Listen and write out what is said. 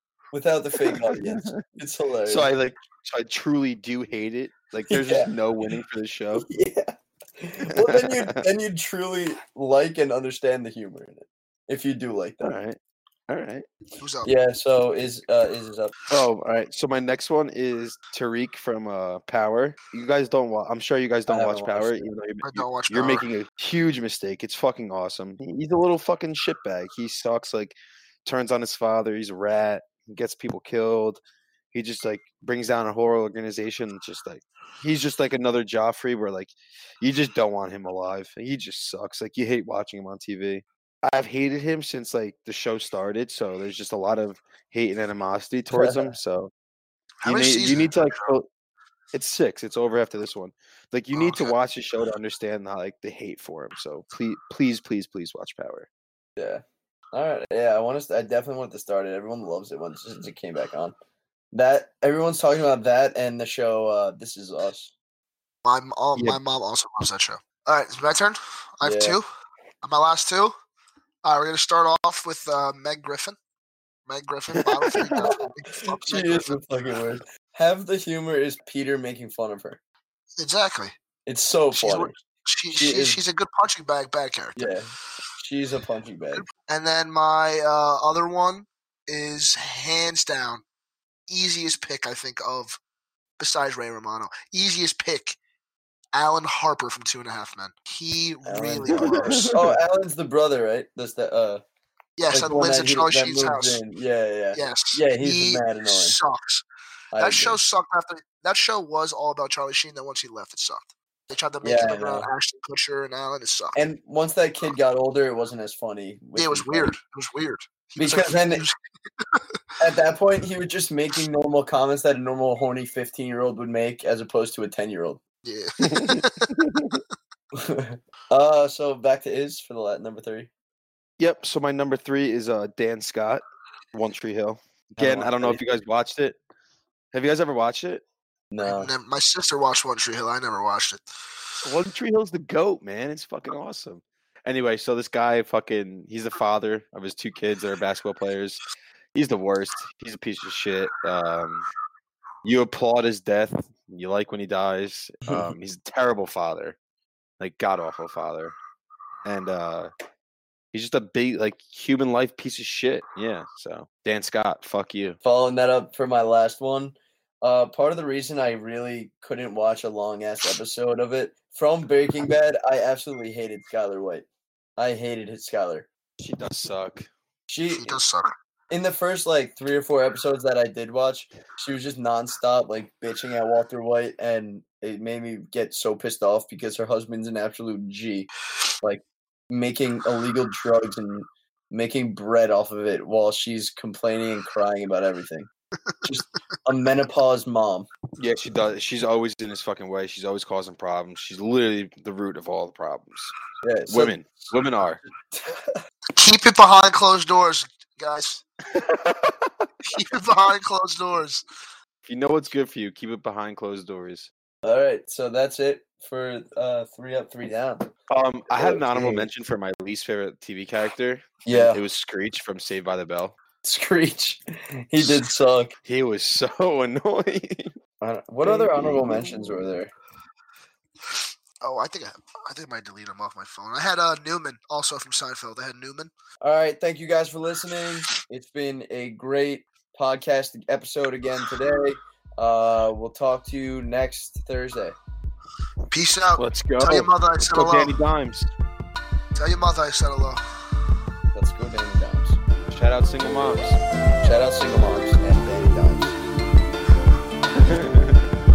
without the fake audience. It's hilarious. So I like so I truly do hate it. Like there's just Yeah. no winning for this show. yeah. Well, then you then you truly like and understand the humor in it if you do like All that. right. All right. Who's up? Yeah. So is uh is is up. Oh, all right. So my next one is Tariq from uh, Power. You guys don't watch. I'm sure you guys don't haven't watch watched Power, it. even though I you're, don't watch. you're Power. making a huge mistake. It's fucking awesome. He- He's a little fucking shitbag. He sucks. Like, turns on his father. He's a rat. He gets people killed. He just like brings down a whole organization. It's Just like he's just like another Joffrey, where like you just don't want him alive. He just sucks. Like you hate watching him on TV. I've hated him since like the show started. So there's just a lot of hate and animosity towards him. So How you many need, seasons? you need to like go- it's six it's over after this one like you Oh, need to okay. watch the show to understand how like the hate for him so please please please please watch power Yeah. All right. Yeah, I want to. I definitely want to start it. Everyone loves it once since it came back on. That everyone's talking about that and the show. uh This is us. My m- all, Yeah. my mom also loves that show. All right, it's my turn. I have Yeah. two. My last two. All right, we're gonna start off with uh, Meg Griffin. Meg Griffin, bottom three. definitely. Fuck She Meg is the Griffin. fucking worst. Half the humor is Peter making fun of her. Exactly. It's so She's funny. wor- She, She she, is- she's a good punching bag bad character. Yeah, she's a punching bag. And then my uh, other one is hands down easiest pick I think of besides Ray Romano. Easiest pick, Alan Harper from Two and a Half Men. He Alan really Harper. blows. Oh, Alan's the brother, right? That's the uh. Yes, like that the one lives at he- Charlie that Sheen's moves house. in. Yeah, yeah. yeah. Yes. Yeah, he's he mad annoying. sucks. I That show agree. sucked after that show was all about Charlie Sheen. Then once he left, it sucked. They tried to make Yeah, I it about Ashton Kutcher and Alan. It sucked. And once that kid got older, it wasn't as funny. with Yeah, it was him. weird. It was weird. He was Because then- he was- At that point, he was just making normal comments that a normal horny fifteen-year-old would make, as opposed to a ten-year-old. yeah. uh, so back to is for the la- number three. yep so my number three is uh dan scott one tree hill again i don't know if you guys watched it have you guys ever watched it No, Never- my sister watched One Tree Hill. I never watched it. one tree hill's the goat man it's fucking awesome anyway so this guy fucking he's the father of his two kids that are basketball players he's the worst he's a piece of shit um you applaud his death you like when he dies um he's a terrible father like god awful father, and uh he's just a big like human life piece of shit. Yeah, so Dan Scott, fuck you. following that up for my last one. Uh, part of the reason I really couldn't watch a long ass episode of it from Breaking Bad, I absolutely hated Skylar White. I hated his Skylar. She does suck. She He does suck. in the first like three or four episodes that I did watch, she was just nonstop like bitching at Walter White, and it made me get so pissed off because her husband's an absolute G, like making illegal drugs and making bread off of it while she's complaining and crying about everything. a menopause mom. Yeah, she does. She's always in his fucking way. She's always causing problems. She's literally the root of all the problems. Yeah, so- Women, women are. Keep it behind closed doors, guys. Keep it behind closed doors. If you know what's good for you, keep it behind closed doors. All right, so that's it for uh, three up, three down. Um, I had an honorable Okay. mention for my least favorite TV character. Yeah, it was Screech from Saved by the Bell. Screech. He did suck. He was so annoying. I don't- What other honorable mentions were there? Oh, I think I, I think I might delete him off my phone. I had uh, Newman also from Seinfeld. I had Newman. All right, thank you guys for listening. It's been a great podcast episode again today. Uh, we'll talk to you next Thursday. Peace out. Let's go. Tell your mother I Let's said go, hello. Oh. Danny Dimes. Tell your mother I said hello. Let's go, Danny Dimes. Shout out single moms. Shout out single moms.